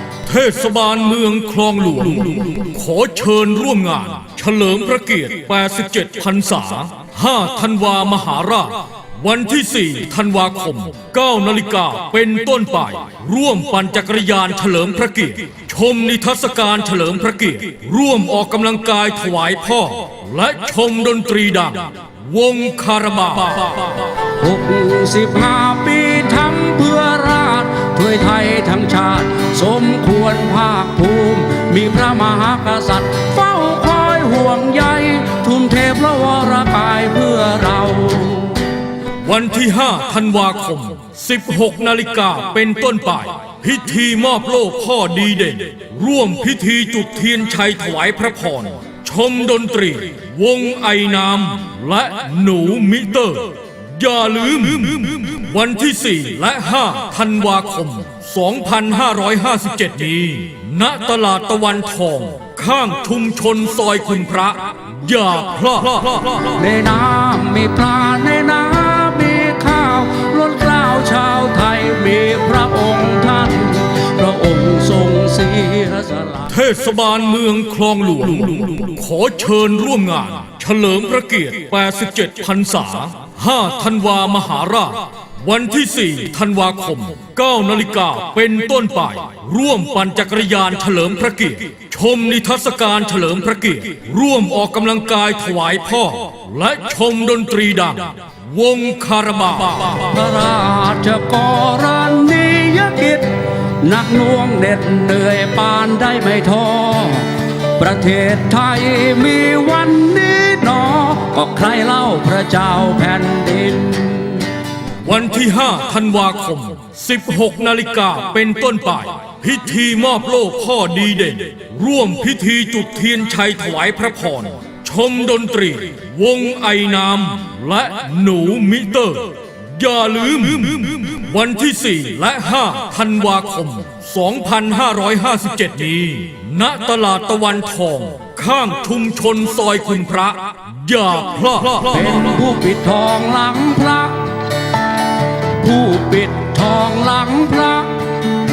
เทศบาลเมืองคลองหลวง ขอเชิญร่วมงาน เฉลิมพระเกียรติ 87พรรษา 5 ธันวามหาราช วันที่ 4 ธันวาคม 9 นาฬิกาเป็นต้นไป ร่วมปั่นจักรยานเฉลิมพระเกียรติ ชมนิทรรศการเฉลิมพระเกียรติ ร่วมออกกำลังกายถวายพ่อ และชมดนตรีดัง วงคาราบาวหกสิบห้าปีทำเพื่อราชถ้วยไทยทั้งชาติ สมควรภาคภูมิ มีพระมหากษัตริย์ เฝ้าคอยห่วงใยทุ่มเทพระวรกายเพื่อ วันที่ 5 ธันวาคม 16 นาฬิกาเป็นต้นไป พิธีมอบโล่พ่อดีเด่น ร่วมพิธีจุดเทียนชัยถวายพระพร ชมดนตรี วงไอน้ำและหนูมิเตอร์ อย่าลืม วันที่ 4 และ 5 ธันวาคม 2557 นี้ ณ ตลาดตะวันทอง ข้างชุมชนซอยคุณพระ อย่าพลาดในน้ำมีปลาใน เทศบาลเมืองคลองหลวง ขอเชิญร่วมงาน เฉลิมพระเกียรติ 87 พรรษา 5 ธันวามหาราช วันที่ 4 ธันวาคม 9 นาฬิกาเป็นต้นไป ร่วมปั่นจักรยานเฉลิมพระเกียรติ ชมนิทรรศการเฉลิมพระเกียรติ ร่วมออกกำลังกายถวายพ่อ และชมดนตรีดัง วงคาราบาพระราชกรณียกิจ นักน่วงเหน็ดเหนื่อยปานได้ไม่ท้อประเทศไทยมีวันนี้หนอ ก็ใครเล่าพระเจ้าแผ่นดิน วันที่ 5 ธันวาคม 16 นาฬิกาเป็นต้นไป พิธีมอบโล่พ่อดีเด่น ร่วมพิธีจุดเทียนชัยถวายพระพร ชมดนตรี วงไอน้ำและหนูมิเตอร์ อย่าลืม วันที่ 4 และ 5 ธันวาคม 2557 นี้ ณ ตลาดตะวันทอง ข้างชุมชนซอยคุณพระ อย่าพลาดเป็นผู้ปิดทองหลังพระ ผู้ปิดทองหลังพระผู้ปิดทองหลังพระ